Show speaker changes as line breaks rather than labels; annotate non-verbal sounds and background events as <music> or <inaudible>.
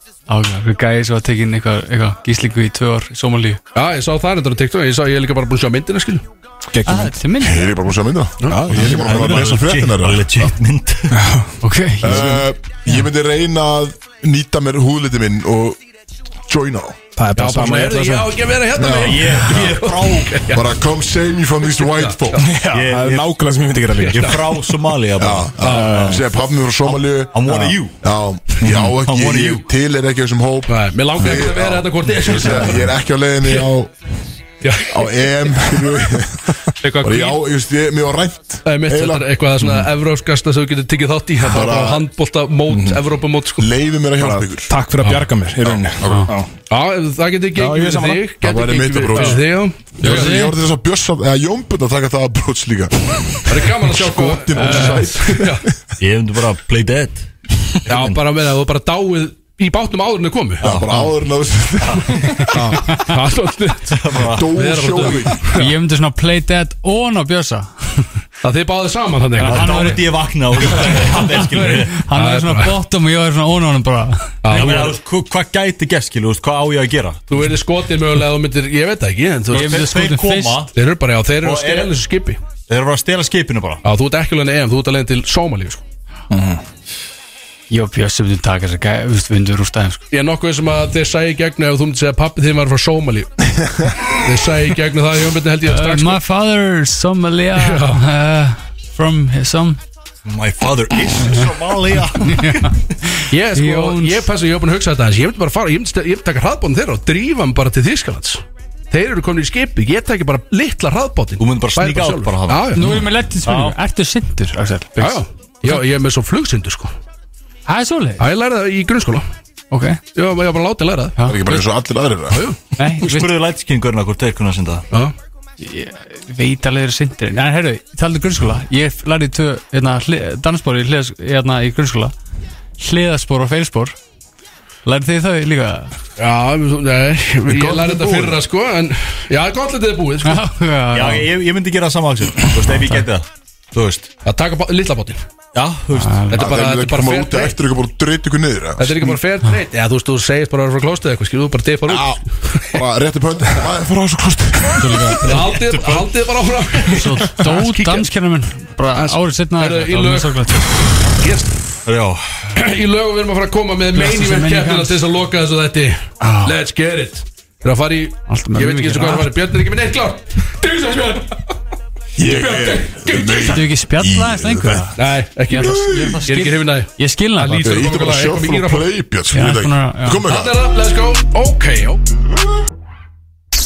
Ok, við gæði svo að tekinn eitthvað, eitthvað gíslingu í tvö ár í Somalíu
Já, ég sá það reyndar á TikTok, ég sá ég er líka bara búin að sjá myndina skilu
Það er til minn
Ég
<laughs>
er bara búin að sjá mynda það Ég er bara búin að lesa fréttina þeirra.
Legit mynd
Ok,
Uh, Ég myndi reyna að nýta mér húðliti minn og joina á
<laughs> Það er bara
Sama
saman
er það, ég á ekki að vera hérna með
Ég ég er frá
Bara come save me from these white folks
Ég-
Það er
ég-
nákvæmlega sem ég myndi gera
Ég
líka
er frá Somalia bara
Ah, Segja pappnum frá Somalíu Ah,
I'm one of you
Já, ég á
I'm one
ekki,
of you.
ég til er ekki á þessum hóp
Nei, mér langar ekki að vera þetta hvort ég
Ég segi, Ég er ekki á leiðinni á,
Já.
á EM skilju.
Eitthvað
Bara
hvít
ég á, ég veist, ég, mér var rænt
Það er mitt, þetta er eitthvað svona evróskasta sem þú getur tekið þátt í Það er bara,
Bara-
bara handbólta mót, mm. evrópamót sko.
Leiði mér að hjálpa ykkur
Takk fyrir að bjarga mér, í rauninni Já.
Já, ef það getur
Já, ég
gengið
er
fyrir
sammála.
þig
Það
Getur
væri mitt
gengið
approach.
fyrir þig já.
Ég var- ég var til þess að bjössa, eða jómbund að taka það að brúts líka
Það er gaman að sjá Skotin
og sæt.
<laughs> Já,
Ég hefndi bara play dead
já bara með það, þú bara dáið í bátnum áður en þau komu
Það er bara áður en að
Það er svolítið
<laughs> dó
Við erum að
sjóði
Ég myndi svona play dead on á Bjösa
Það þið báðu saman þannig
Já.
Þá
Hann var-
myndi ég
<laughs>
vakna og hann er skilur við.
Hann
Það
var
er
svona
bara-
bottom og ég var svona on honum bara
þú
Ég meina, þú
verður-
veist, hva- Hvað gæti gert skilur, þú veist, hvað á ég að gera
Þú verður skotið mögulega þú myndir, ég veit það ekki en, þú
Ég
veist,
myndi
Þeir
skotum
koma.
fyrst
Þeir eru bara, já, þeir eru að
Og
stela
er-
þessu skipi
Þeir eru að stela skipinu bara
Já, þú ert ekki alveg en EM, þú ert alveg til Sómalíu sko.
Mhm. Ég og Bjösa myndum taka þess að við myndum rústa þeim sko.
Ég er nokkuð sem að þeir sæi í gegnu ef þú myndir segja að pappi þinn var frá
<laughs>
Sómalíu Þeir sæi í gegnu það, ég myndi held ég
uh,
strax sko.
My father is Somalia uh, From um, some
My father is Somalia
Ég, sko,
Jóns.
ég passa, ég hef búin að hugsa þetta aðeins Ég myndi bara fara, ég myndi, sta- ég myndi taka hraðbótin þeirra og drífa hann bara til Þýskalands Þeir eru komin í skipi, ég tekja bara litla hraðbótin
Þú myndir bara sníka át bara þaðan.
Já, já.
Nú erum við lettið spilur, ertu sindur Axel?
já, já Já, ég er með svo flugsindu sko Já,
Það er svolítið
ég læri það í grunnskóla
Ok
Ég var ég var bara látið að læra það
Það er ekki bara eins og allir aðrir það
Nei,
Þú
veist,
spurði lætiskingurna hvort þeir kunna að synda það
Já,
veit alveg eru sindur Nei, herru, talaðu grunnskóla Ég lærði tvö, hérna, dansbóri í, hliðas- hérna, í grunnskóla Hliðaspor og feilspor Lærði þið þau líka?
já þú- nei, ég
gott
læri
er
þetta
búið.
fyrra sko En, já, gott letið er búið sko
Já,
Já,
já,
ég, ég myndi gera það sama Axel Þú veist, ef ég geti það Þú veist
Að taka bá- litla bótin
Já, þú veist
Þetta er
Það
bara,
er
þetta
ekki
er bara
koma
fair
út
trade
eftir ykkur bara dreit ykkur niður eða?
Þetta er ekki bara fair trade Já, þú veist, þú segist bara að vera frá klóstið eitthvað Skilur þú bara dipar út
Já, bara rétti pönd Það er fyrir á þessu klosti
Haldið, haldið bara áfram
Svo dó danskernar minn Bara árið setna
Herru, í lög- yes.
Já,
Í lögum við erum að fara að koma með main
Blessuð sé
event
minning
keppina
hans.
til þess að loka þessu þætti Let's get it Það er að fara í,
Allt með
ég veit ekki eins og
mjög
hvað er að fara í.
mikið
Björn er ekki með neitt klárt Dísas Björn
Ég er
Þú ekki spjalla eftir einhver
Nei, ekki,
ætla-
ég
ég ætla að
er ekki
skil-
hrifin að því
Ég skilna
Það
það bara.
lítur-
Ég ítti bara sjöfn og playbjörn
Já,
Ég veit
svona, já.
ekki Kom
Þetta
eitthvað
er það, let's go Ok, já